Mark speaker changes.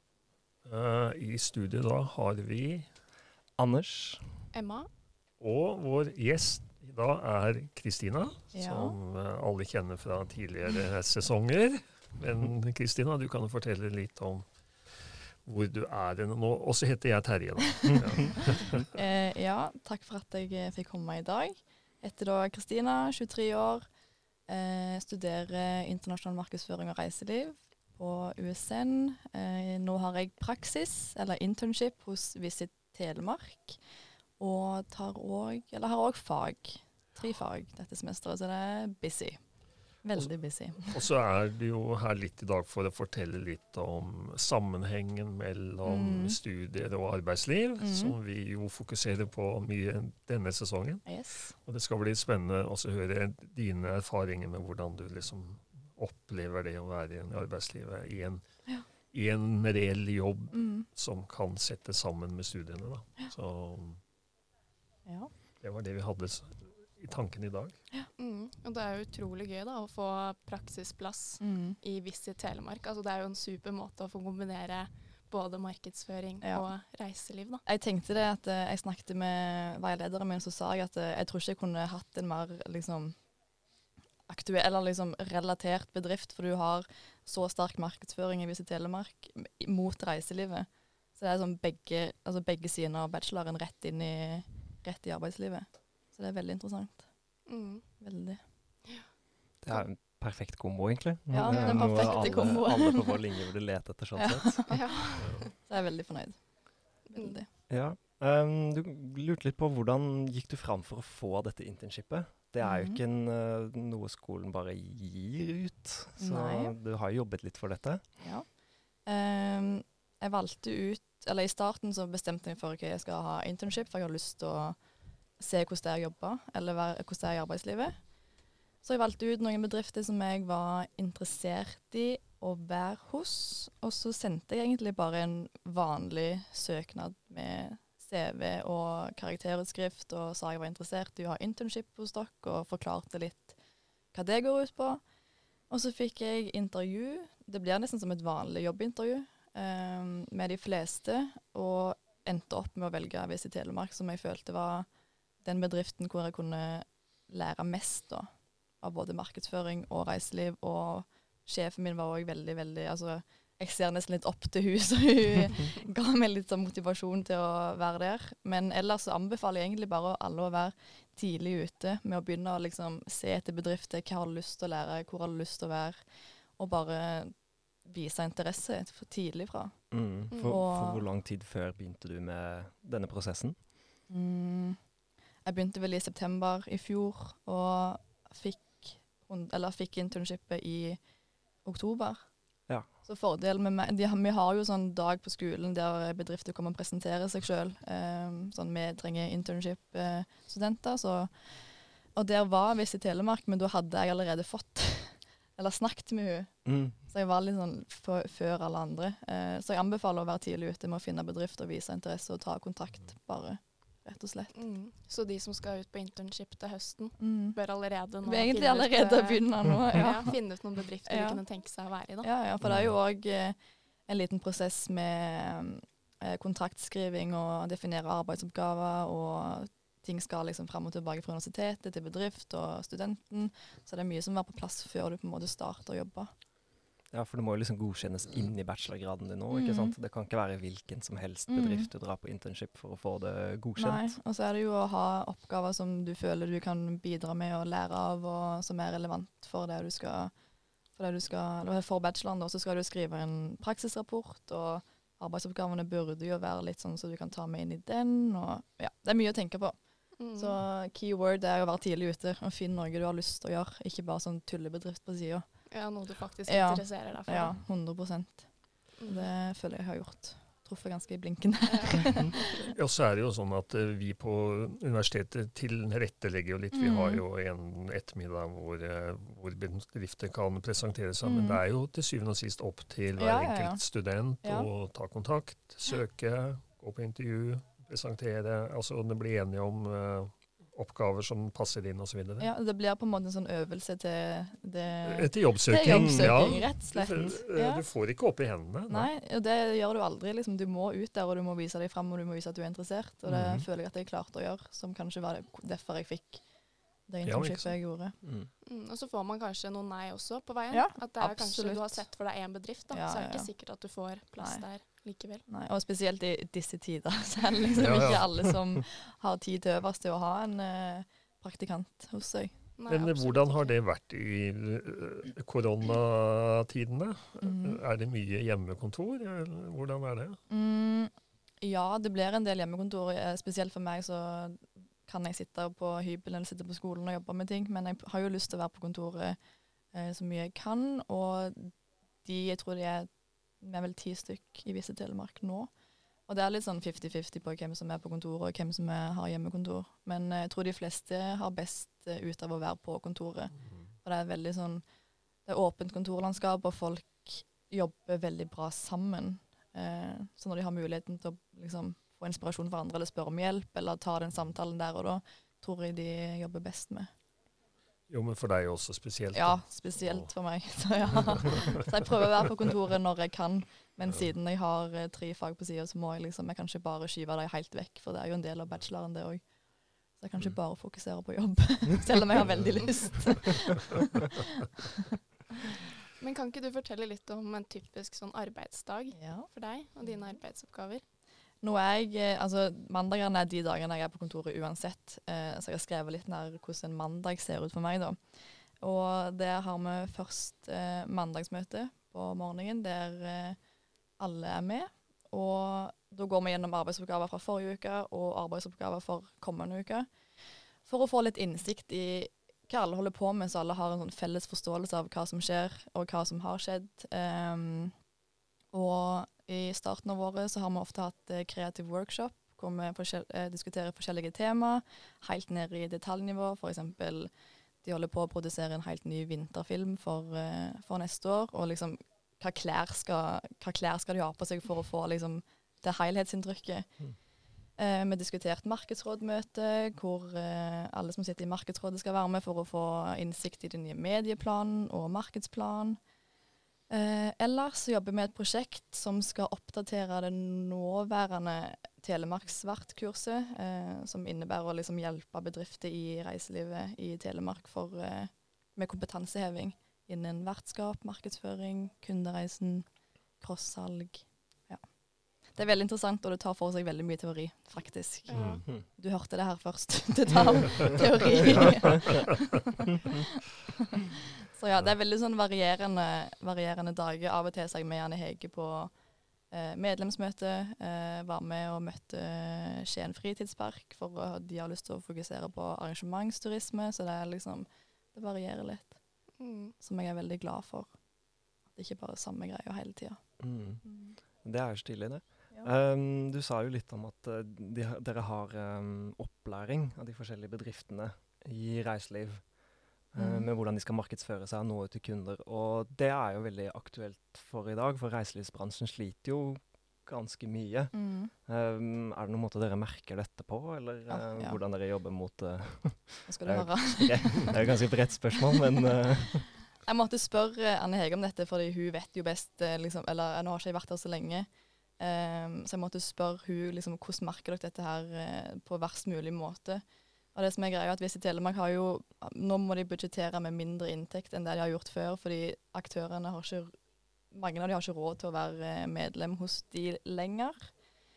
Speaker 1: Uh, I studio da har vi
Speaker 2: Anders.
Speaker 3: Emma.
Speaker 1: Og vår gjest i dag er Kristina,
Speaker 3: Ja.
Speaker 1: som uh, alle kjenner fra tidligere sesonger. Men Kristina, du kan jo fortelle litt om hvor du er nå. Og så heter jeg Terje, da. Ja.
Speaker 3: Eh, ja, takk for at jeg eh, fikk komme i dag. Etter da Kristina, 23 år. Eh, studerer internasjonal markedsføring og reiseliv på USN. Eh, nå har jeg praksis, eller internship, hos Visit Telemark. Og tar også, eller har òg fag. Tre fag dette semesteret, så det er busy. Veldig busy.
Speaker 1: Og så er du jo her litt i dag for å fortelle litt om sammenhengen mellom
Speaker 3: Mm.
Speaker 1: studier og arbeidsliv,
Speaker 3: mm.
Speaker 1: som vi jo fokuserer på mye denne sesongen.
Speaker 3: Yes.
Speaker 1: Og det skal bli spennende å høre dine erfaringer med hvordan du liksom opplever det å være i arbeidslivet i en,
Speaker 3: Ja.
Speaker 1: i en reell jobb
Speaker 3: Mm.
Speaker 1: som kan settes sammen med studiene. Da. Så
Speaker 3: Ja.
Speaker 1: det var det vi hadde i tanken i dag.
Speaker 4: Mm. Og det er jo utrolig gøy da, å få praksisplass
Speaker 3: Mm.
Speaker 4: i Visit Telemark. Altså, det er jo en super måte å få kombinere både markedsføring
Speaker 3: Ja.
Speaker 4: og reiseliv. Da.
Speaker 3: Jeg tenkte det at eh, jeg snakket med veilederen min, så sa jeg at eh, jeg tror ikke jeg kunne hatt en mer liksom aktuell eller liksom relatert bedrift, for du har så sterk markedsføring i Visit Telemark mot reiselivet. Så det er sånn begge, altså begge sider av bacheloren rett inn i, rett i arbeidslivet. Så det er veldig interessant.
Speaker 4: Mm.
Speaker 3: Veldig.
Speaker 2: Det er en perfekt kombo, egentlig.
Speaker 3: Ja,
Speaker 2: Det er
Speaker 3: den
Speaker 2: noe
Speaker 3: perfekte
Speaker 2: alle,
Speaker 3: kombo.
Speaker 2: alle på vår linje burde lete etter, sånn sett.
Speaker 4: Ja.
Speaker 3: Så jeg er veldig fornøyd. Veldig.
Speaker 2: Ja. Um, du lurte litt på hvordan gikk du fram for å få dette internshipet? Det er jo
Speaker 3: Mhm.
Speaker 2: ikke en, uh, noe skolen bare gir ut, så
Speaker 3: Nei.
Speaker 2: du har jo jobbet litt for dette.
Speaker 3: Ja. Um, jeg valgte ut Eller i starten så bestemte jeg meg for at jeg skal ha internship, for jeg har lyst til å se hvordan det er å jobbe, eller hvordan det er i arbeidslivet. Så jeg valgte ut noen bedrifter som jeg var interessert i å være hos. Og så sendte jeg egentlig bare en vanlig søknad med CV og karakterutskrift, og sa jeg var interessert i å ha internship hos dere, og forklarte litt hva det går ut på. Og så fikk jeg intervju. Det blir nesten som et vanlig jobbintervju um, med de fleste, og endte opp med å velge Visit Telemark, som jeg følte var den bedriften hvor jeg kunne lære mest da, av både markedsføring og reiseliv. Og sjefen min var òg veldig, veldig altså, Jeg ser nesten litt opp til hun, så hun ga meg litt sånn motivasjon til å være der. Men ellers så anbefaler jeg egentlig bare alle å være tidlig ute med å begynne å liksom se etter bedrifter. Hva har du lyst til å lære, hvor har du lyst til å være? Og bare vise interesse for tidlig fra.
Speaker 2: Mm. For, for hvor lang tid før begynte du med denne prosessen?
Speaker 3: Mm. Jeg begynte vel i september i fjor, og fikk, eller fikk internshipet i oktober.
Speaker 2: Ja.
Speaker 3: Så fordelen med meg de, Vi har jo sånn dag på skolen der bedrifter kommer og presenterer seg sjøl. sånn, vi trenger internship-studenter. så og der var visst i Telemark, men da hadde jeg allerede fått Eller snakket med henne.
Speaker 2: Mm.
Speaker 3: Så jeg var litt sånn før alle andre. Eh, så jeg anbefaler å være tidlig ute med å finne bedrift og vise interesse og ta kontakt, bare. Rett og slett.
Speaker 4: Mm. Så de som skal ut på internship til høsten,
Speaker 3: Mm.
Speaker 4: bør allerede nå
Speaker 3: egentlig
Speaker 4: finne ut,
Speaker 3: allerede
Speaker 4: eh,
Speaker 3: begynne nå.
Speaker 4: ja.
Speaker 3: Ja.
Speaker 4: finne ut noen bedrifter
Speaker 3: Ja.
Speaker 4: de kunne tenke seg å være i. Da.
Speaker 3: Ja, ja, for det er jo òg eh, en liten prosess med eh, kontraktskriving og definere arbeidsoppgaver, og ting skal liksom fram og tilbake fra universitetet til bedrift og studenten. Så det er mye som må være på plass før du på en måte starter å jobbe.
Speaker 2: Ja, for det må jo liksom godkjennes inn i bachelorgraden din nå, ikke
Speaker 3: Mm.
Speaker 2: sant? Det kan ikke være hvilken som helst
Speaker 3: Mm.
Speaker 2: bedrift du drar på internship for å få det godkjent.
Speaker 3: Nei, og så er det jo å ha oppgaver som du føler du kan bidra med og lære av, og som er relevant for det du skal For, det du skal, eller for bacheloren, da, så skal du skrive en praksisrapport, og arbeidsoppgavene burde jo være litt sånn så du kan ta med inn i den, og ja, det er mye å tenke på.
Speaker 4: Mm.
Speaker 3: Så keyword er å være tidlig ute og finne noe du har lyst til å gjøre, ikke bare sånn tullebedrift på sida.
Speaker 4: Ja, noe du faktisk
Speaker 3: Ja.
Speaker 4: interesserer deg for.
Speaker 3: Ja, 100
Speaker 4: Mm.
Speaker 3: Det føler jeg har gjort. Truffet ganske i blinken.
Speaker 1: Ja, så er det jo sånn at eh, vi på universitetet tilrettelegger jo litt. Vi
Speaker 3: Mm.
Speaker 1: har jo en ettermiddag hvor, eh, hvor bedrifter kan presentere seg. Men
Speaker 3: Mm.
Speaker 1: det er jo til syvende og sist opp til hver
Speaker 3: Ja,
Speaker 1: enkelt student å ta kontakt, søke, gå på intervju, presentere. Altså det blir enige om, eh, oppgaver som passer inn osv.
Speaker 3: Ja, det blir på en måte en sånn øvelse til det
Speaker 1: Etter jobbsøking.
Speaker 3: Til jobbsøking,
Speaker 1: ja.
Speaker 3: rett og slett.
Speaker 1: Du,
Speaker 3: Ja.
Speaker 1: du får ikke opp i hendene.
Speaker 3: Nei, og det gjør du aldri. Liksom. Du må ut der, og du må vise deg fram, og du må vise at du er interessert. Og det
Speaker 1: Mhm.
Speaker 3: føler jeg at jeg klarte å gjøre, som kanskje var derfor jeg fikk det
Speaker 1: sant.
Speaker 3: jeg gjorde.
Speaker 2: Mm.
Speaker 4: Mm, og så får man kanskje noen nei også på veien.
Speaker 3: Ja,
Speaker 4: at det er kanskje du har sett for deg én bedrift, da,
Speaker 3: Ja,
Speaker 4: så er det
Speaker 3: ja,
Speaker 4: ikke sikkert at du får plass
Speaker 3: Nei.
Speaker 4: der likevel.
Speaker 3: Nei, og spesielt i disse tider. Så er det liksom
Speaker 1: Ja, ja.
Speaker 3: ikke alle som har tid til øverst til å ha en uh, praktikant hos seg.
Speaker 4: Nei,
Speaker 1: Men hvordan har det vært i eh, koronatidene?
Speaker 3: Mm.
Speaker 1: Er det mye hjemmekontor? Hvordan er det?
Speaker 3: Mm, ja, det blir en del hjemmekontor. Eh, Spesielt for meg så kan jeg sitte på hybelen eller sitte på skolen og jobbe med ting, men jeg har jo lyst til å være på kontoret eh, så mye jeg kan. Og de, jeg tror de er, vi er vel ti stykk i Visse Telemark nå. Og det er litt sånn 50-50 på hvem som er på kontoret og hvem som er, har hjemmekontor. Men eh, jeg tror de fleste har best eh, ut av å være på kontoret. Og det er veldig sånn Det er åpent kontorlandskap, og folk jobber veldig bra sammen. Eh, så når de har muligheten til å liksom, få inspirasjon fra andre, eller spørre om hjelp, eller ta den samtalen der og da, tror jeg de jobber best med.
Speaker 1: Jo, men for deg også spesielt.
Speaker 3: Ja, spesielt for meg. Så, ja. så jeg prøver å være på kontoret når jeg kan, men siden jeg har eh, tre fag på sida, så må jeg liksom Jeg kan ikke bare skyve dem helt vekk, for det er jo en del av bacheloren, det òg. Så jeg kan ikke
Speaker 1: Mm.
Speaker 3: bare fokusere på jobb, selv om jeg har veldig lyst.
Speaker 4: Men kan ikke du fortelle litt om en typisk sånn arbeidsdag
Speaker 3: Ja.
Speaker 4: for deg og dine arbeidsoppgaver?
Speaker 3: Nå er jeg, eh, altså Mandagene er de dagene jeg er på kontoret uansett, eh, så jeg har skrevet litt nær hvordan en mandag ser ut for meg. da. Og der har vi først eh, mandagsmøte på morgenen, der eh, alle er med. Og da går vi gjennom arbeidsoppgaver fra forrige uke og arbeidsoppgaver for kommende uke. For å få litt innsikt i hva alle holder på med, så alle har en sånn felles forståelse av hva som skjer, og hva som har skjedd. Ehm, og i starten av året så har vi ofte hatt eh, kreativ workshop, hvor vi forskjell eh, diskuterer forskjellige tema, helt ned i detaljnivå. F.eks. de holder på å produsere en helt ny vinterfilm for, eh, for neste år. Og liksom hva klær, skal, hva klær skal de ha på seg for å få liksom, det helhetsinntrykket.
Speaker 2: Mm.
Speaker 3: Eh, vi diskuterte markedsrådmøte, hvor eh, alle som sitter i markedsrådet skal være med for å få innsikt i den nye medieplanen og markedsplanen. Eh, ellers så jobber vi med et prosjekt som skal oppdatere det nåværende Telemarksvertkurset, eh, som innebærer å liksom hjelpe bedrifter i reiselivet i Telemark for, eh, med kompetanseheving innen vertskap, markedsføring, kundereisen, crossalg. Det er veldig interessant, og det tar for seg veldig mye teori, faktisk.
Speaker 2: Mm.
Speaker 3: Du hørte det her først. Det tar teori. Så ja, det er veldig sånn varierende, varierende dager. Av og til så er jeg med Janne Hege på eh, medlemsmøte. Eh, var med og møtte Skien fritidspark, for uh, de har lyst til å fokusere på arrangementsturisme. Så det er liksom Det varierer litt,
Speaker 4: Mm.
Speaker 3: som jeg er veldig glad for. At det ikke bare er samme greia hele tida.
Speaker 2: Mm. Det er stilig, det.
Speaker 3: Ja.
Speaker 2: Um, du sa jo litt om at uh, de, dere har um, opplæring av de forskjellige bedriftene i reiseliv. uh,
Speaker 3: Mm.
Speaker 2: Med hvordan de skal markedsføre seg og nå ut til kunder. Og det er jo veldig aktuelt for i dag, for reiselivsbransjen sliter jo ganske mye.
Speaker 3: Mm.
Speaker 2: Um, er det noen måte dere merker dette på, eller
Speaker 3: Ja,
Speaker 2: uh,
Speaker 3: ja.
Speaker 2: hvordan dere jobber mot uh,
Speaker 3: høre.
Speaker 2: Det det er jo et ganske bredt spørsmål, men
Speaker 3: Jeg måtte spørre Anne Hege om dette, fordi hun vet jo best eh, liksom, Eller nå har ikke jeg vært her så lenge, ehm, så jeg måtte spørre hun liksom, hvordan merker dere dette her eh, på verst mulig måte. Og det som er greia er at Visit Telemark har jo Nå må de budsjettere med mindre inntekt enn det de har gjort før, fordi aktørene har ikke Mange av dem har ikke råd til å være eh, medlem hos de lenger.